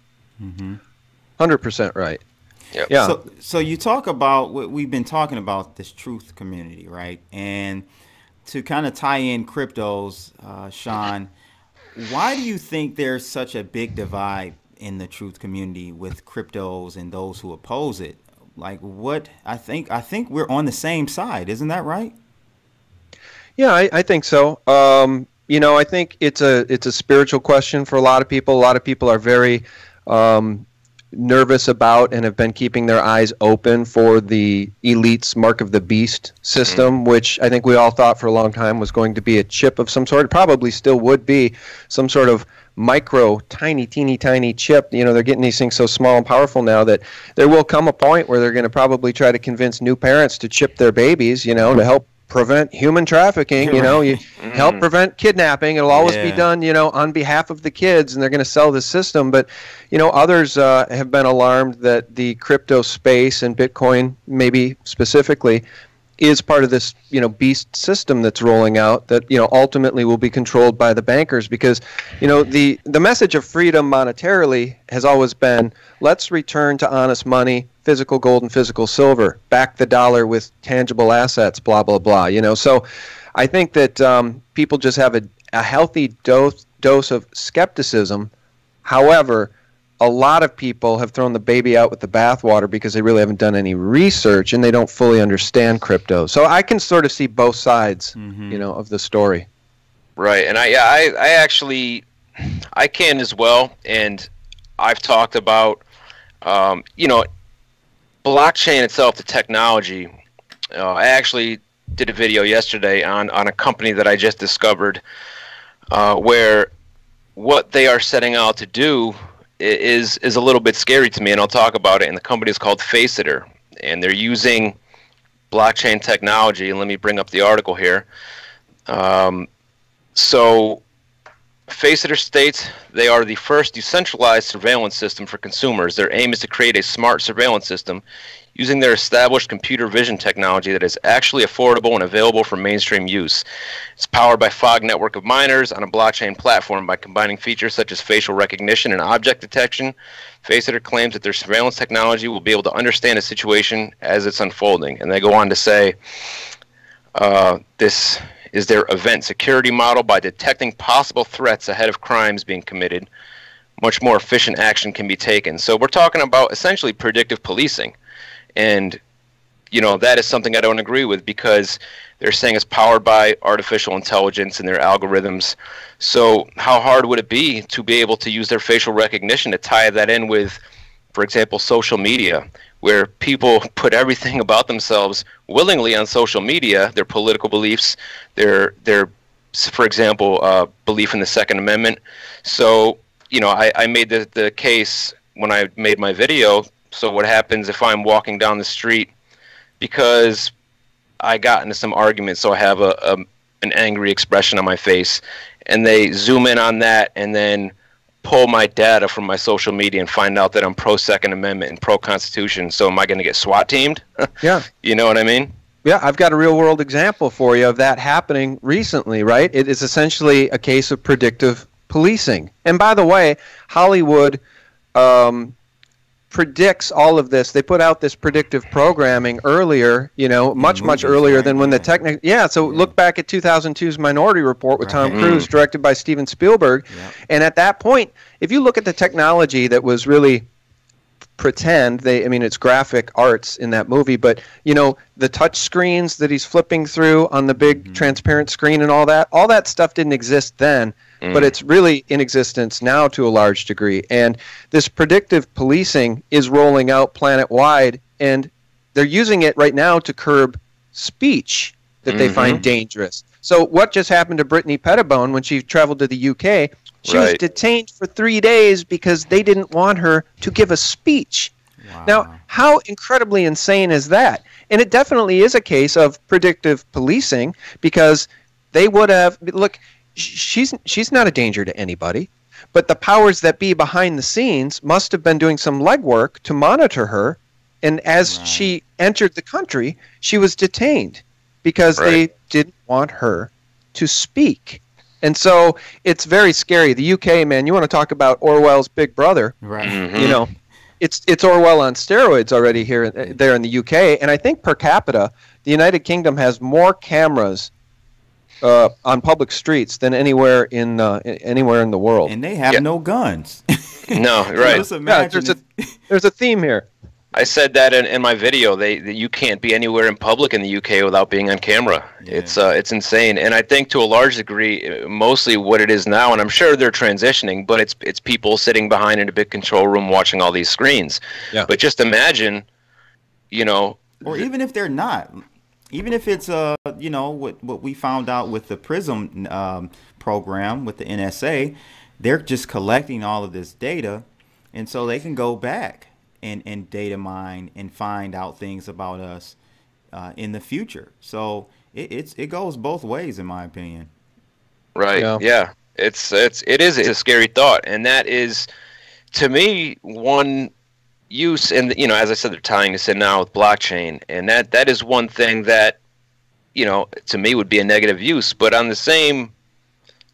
Mm-hmm. Hundred percent right. Yep. Yeah. So, so you talk about what we've been talking about this truth community, right? And to kind of tie in cryptos, uh, Sean, why do you think there's such a big divide in the truth community with cryptos and those who oppose it? Like, what I think, I think we're on the same side, isn't that right? Yeah, I, I think so. Um, you know, I think it's a it's a spiritual question for a lot of people. A lot of people are very um, nervous about and have been keeping their eyes open for the elites mark of the beast system mm-hmm. which i think we all thought for a long time was going to be a chip of some sort it probably still would be some sort of micro tiny teeny tiny chip you know they're getting these things so small and powerful now that there will come a point where they're going to probably try to convince new parents to chip their babies you know to help prevent human trafficking. You know, you mm. help prevent kidnapping. It'll always yeah. be done, you know, on behalf of the kids, and they're going to sell the system. But, you know, others uh, have been alarmed that the crypto space and Bitcoin, maybe specifically, is part of this you know beast system that's rolling out that you know ultimately will be controlled by the bankers because you know the the message of freedom monetarily has always been let's return to honest money physical gold and physical silver back the dollar with tangible assets blah blah blah you know. So i think that um, people just have a, a healthy dose dose of skepticism. However a lot of people have thrown the baby out with the bathwater because they really haven't done any research and they don't fully understand crypto. So I can sort of see both sides, mm-hmm. you know, of the story. Right, and I, I, I actually, I can as well, and I've talked about, um, you know, blockchain itself, the technology. Uh, I actually did a video yesterday on on a company that I just discovered, uh, where what they are setting out to do is is a little bit scary to me, and I'll talk about it. And the company is called Faceter, and they're using blockchain technology. And let me bring up the article here. Um, so, Faceter states they are the first decentralized surveillance system for consumers. Their aim is to create a smart surveillance system using their established computer vision technology that is actually affordable and available for mainstream use. It's powered by Fog network of miners on a blockchain platform by combining features such as facial recognition and object detection. Faceter claims that their surveillance technology will be able to understand a situation as it's unfolding. And they go on to say uh, this is their event security model by detecting possible threats ahead of crimes being committed. Much more efficient action can be taken. So we're talking about essentially predictive policing. And, you know, that is something I don't agree with because they're saying it's powered by artificial intelligence and their algorithms. So how hard would it be to be able to use their facial recognition to tie that in with, for example, social media? where people put everything about themselves willingly on social media, their political beliefs, their their, for example, uh, belief in the Second Amendment. So you know, I, I made the the case when I made my video. So what happens if I'm walking down the street because I got into some argument, so I have a, a an angry expression on my face, and they zoom in on that, and then pull my data from my social media and find out that I'm pro Second Amendment and pro Constitution. So am I going to get SWAT teamed? yeah. You know what I mean? Yeah, I've got a real world example for you of that happening recently, right? It is essentially a case of predictive policing. And by the way, Hollywood um, predicts all of this. They put out this predictive programming earlier, you know, much much earlier than when the technic. Yeah, so look back at 2002's Minority Report with Tom Cruise, directed by Steven Spielberg, and at that point, if you look at the technology that was really pretend they i mean it's graphic arts in that movie but you know the touch screens that he's flipping through on the big mm-hmm. transparent screen and all that all that stuff didn't exist then mm. but it's really in existence now to a large degree and this predictive policing is rolling out planet wide and they're using it right now to curb speech that mm-hmm. they find mm-hmm. dangerous so what just happened to brittany pettibone when she traveled to the uk she right. was detained for three days because they didn't want her to give a speech. Wow. Now, how incredibly insane is that? And it definitely is a case of predictive policing because they would have look. She's she's not a danger to anybody, but the powers that be behind the scenes must have been doing some legwork to monitor her. And as right. she entered the country, she was detained because right. they didn't want her to speak. And so it's very scary. The UK, man, you want to talk about Orwell's Big Brother? Right. Mm-hmm. You know, it's it's Orwell on steroids already here there in the UK, and I think per capita, the United Kingdom has more cameras uh, on public streets than anywhere in uh, anywhere in the world. And they have yeah. no guns. no, right. yeah, there's a there's a theme here. I said that in, in my video. They that you can't be anywhere in public in the UK without being on camera. Yeah. It's uh, it's insane, and I think to a large degree, mostly what it is now, and I'm sure they're transitioning, but it's it's people sitting behind in a big control room watching all these screens. Yeah. But just imagine, you know, or th- even if they're not, even if it's uh you know what what we found out with the Prism um, program with the NSA, they're just collecting all of this data, and so they can go back and, and data mine and find out things about us uh, in the future. So it, it's it goes both ways, in my opinion. Right. Yeah. yeah. It's it's it is a scary thought, and that is, to me, one use. And you know, as I said, they're tying this in now with blockchain, and that that is one thing that, you know, to me would be a negative use. But on the same